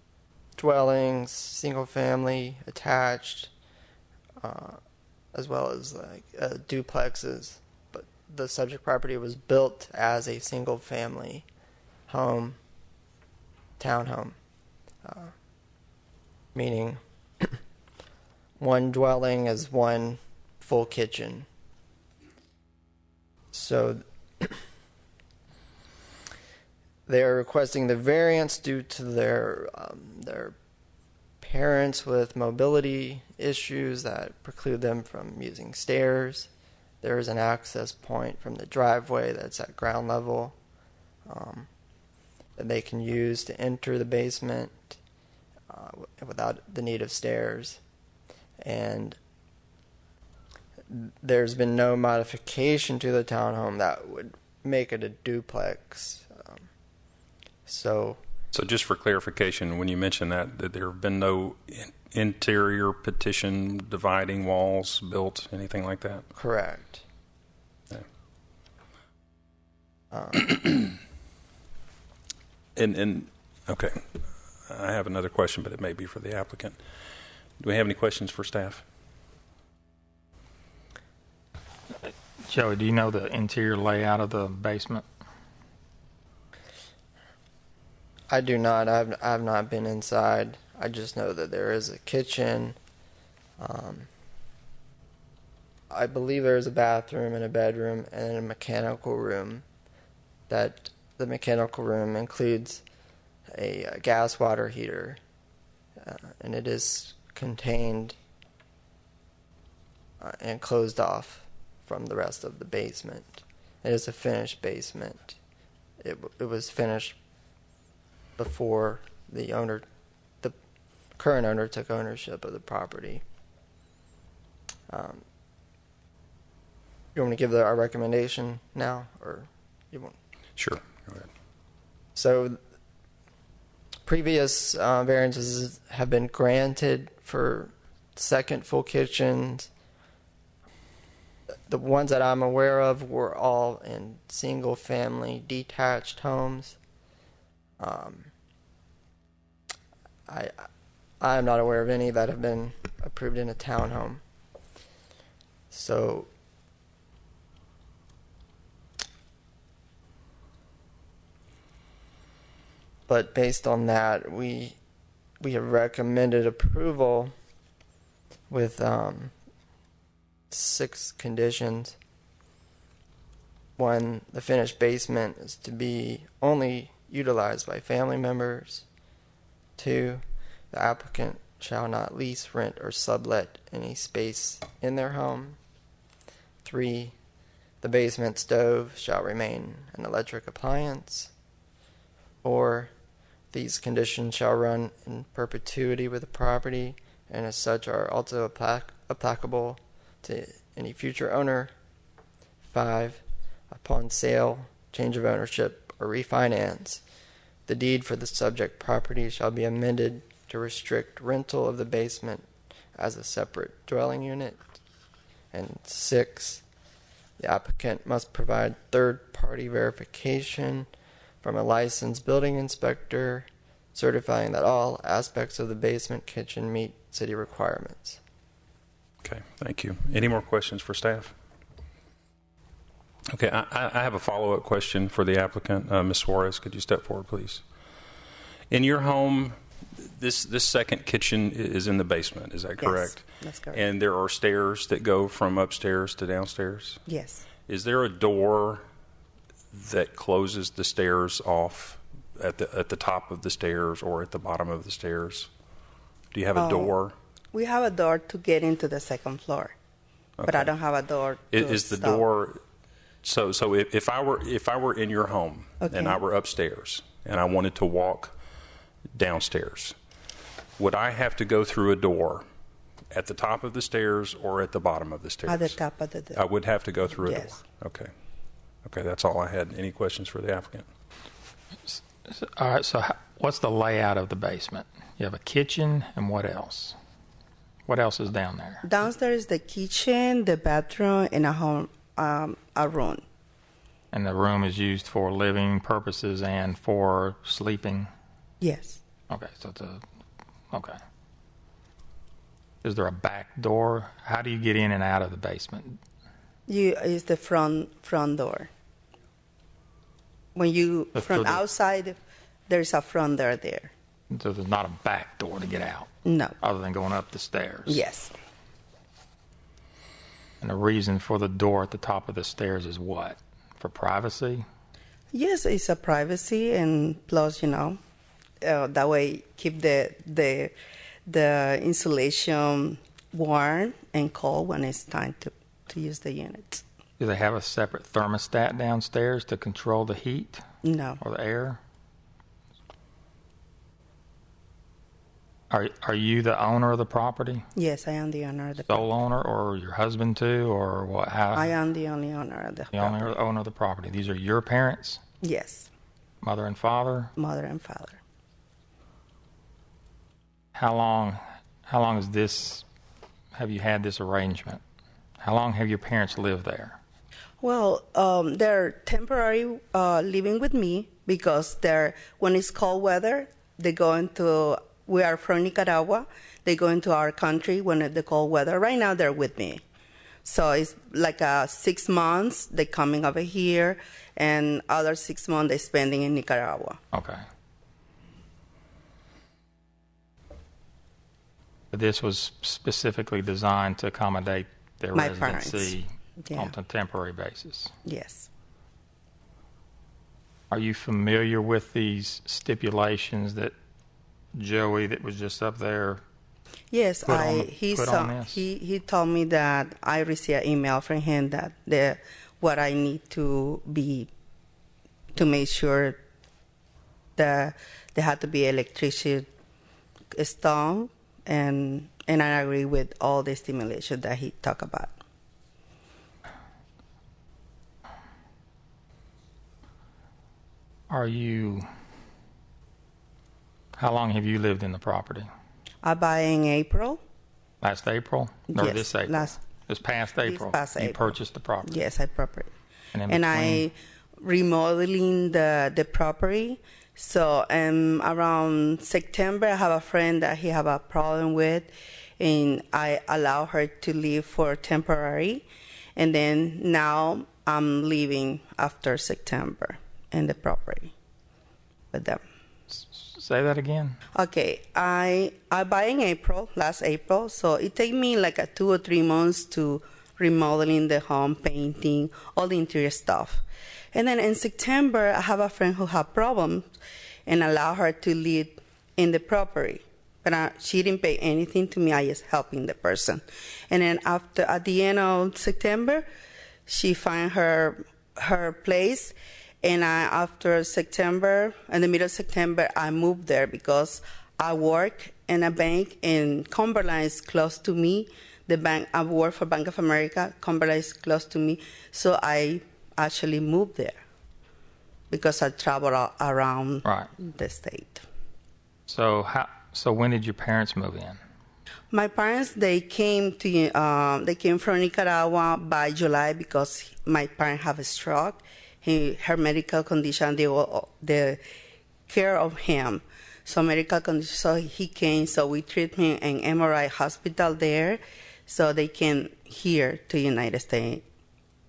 dwellings, single family, attached, uh, as well as like uh, duplexes. But the subject property was built as a single family home, townhome, uh, meaning one dwelling is one full kitchen. So they are requesting the variance due to their um, their parents with mobility issues that preclude them from using stairs. There is an access point from the driveway that's at ground level um, that they can use to enter the basement uh, without the need of stairs. And there's been no modification to the townhome that would make it a duplex. So, So just for clarification, when you mention that, that there have been no interior petition dividing walls built, anything like that? correct. Yeah. Um, And, and, okay, I have another question, but it may be for the applicant. Do we have any questions for staff? Joey, do you know the interior layout of the basement? I do not. I've I've not been inside. I just know that there is a kitchen. Um, I believe there is a bathroom and a bedroom and a mechanical room. That the mechanical room includes a, uh gas water heater, uh, and it is contained uh, and closed off from the rest of the basement. It is a finished basement. It it was finished before the owner, the current owner, took ownership of the property. Um, you want me to give the, our recommendation now, or you want? Sure, go ahead. So, previous uh, variances have been granted for second full kitchens. The ones that I'm aware of were all in single family detached homes. Um, I I am not aware of any that have been approved in a townhome. So but based on that, we we have recommended approval with um, six conditions. One, the finished basement is to be only utilized by family members. Two, the applicant shall not lease, rent, or sublet any space in their home. Three, the basement stove shall remain an electric appliance. Four, these conditions shall run in perpetuity with the property and as such are also applicable to any future owner. Five, upon sale, change of ownership, or refinance, the deed for the subject property shall be amended to restrict rental of the basement as a separate dwelling unit. And six, the applicant must provide third party verification from a licensed building inspector certifying that all aspects of the basement kitchen meet city requirements. Okay, thank you. Any more questions for staff? Okay, I, I have a follow-up question for the applicant. Uh, Ms. Suarez, could you step forward, please? In your home, this, this second kitchen is in the basement, is that correct? Yes, that's correct. And there are stairs that go from upstairs to downstairs? Yes. Is there a door that closes the stairs off at the, at the top of the stairs or at the bottom of the stairs? Do you have a Oh. door? We have a door to get into the second floor, but I don't have a door. I- to Is the stop. door, so, so if, if I were, if I were in your home and I were upstairs and I wanted to walk downstairs, would I have to go through a door at the top of the stairs or at the bottom of the stairs? at the top of the door? I would have to go through a door? Okay. Okay, that's all I had. Any questions for the applicant? All right, so what's the layout of the basement? You have a kitchen, and what else? What else is down there? Downstairs, the kitchen, the bathroom, and a home, um, a room. And the room is used for living purposes and for sleeping. Yes. Okay, so it's a okay. Is there a back door? How do you get in and out of the basement? You is the front front door. When you That's from outside, there's a front door there. So there's not a back door to get out, No. other than going up the stairs. Yes. And the reason for the door at the top of the stairs is what? For privacy? Yes, it's a privacy, and plus, you know, uh, that way keep the the the insulation warm and cold when it's time to to use the unit. Do they have a separate thermostat downstairs to control the heat No. or the air? Are are you the owner of the property? Yes, I am the owner of the. Property. Sole owner, or your husband too, or what? How? I am the only owner of the. the owner owner of the property. These are your parents, Yes, mother and father. mother and father. How long? How long is this? Have you had this arrangement? How long have your parents lived there? Well, um, they're temporary uh, living with me because they're when it's cold weather, they go into. We are from Nicaragua. They go into our country when it's the cold weather. Right now, they're with me, so it's like uh, six months they coming over here, and other six months they spending in Nicaragua. Okay. This was specifically designed to accommodate their My residency Yeah. on a temporary basis. Yes. Are you familiar with these stipulations that Joey, that was just up there, Yes, I on- he saw he he told me that I received an email from him that the what I need to be to make sure that there had to be electricity installed and and I agree with all the stimulation that he talked about. are you, how long have you lived in the property? I buy in April. Last April? Or Yes, this April? last- This past April? past You April. purchased the property? Yes, I property. And and I remodeling the the property. So um, around September, I have a friend that he have a problem with, and I allow her to leave for temporary, and then now I'm leaving after September in the property with them. Say that again? Okay, I I buy in April, last April, so it take me like a two or three months to remodeling the home, painting, all the interior stuff. And then in September, I have a friend who had problems and allow her to live in the property. But I, she didn't pay anything to me. I just helping the person. And then after, at the end of September, she find her her place and I, after September, in the middle of September, I moved there because I work in a bank in Cumberland is close to me. The bank I work for Bank of America. Cumberland is close to me, so I actually moved there because I travel around Right. the state. So how, so when did your parents move in? My parents they came to um, they came from Nicaragua by July because my parents have a stroke. He her medical condition they will the care of him. So medical condition, So he came. So we treat him in Emory hospital there, so they came here to United States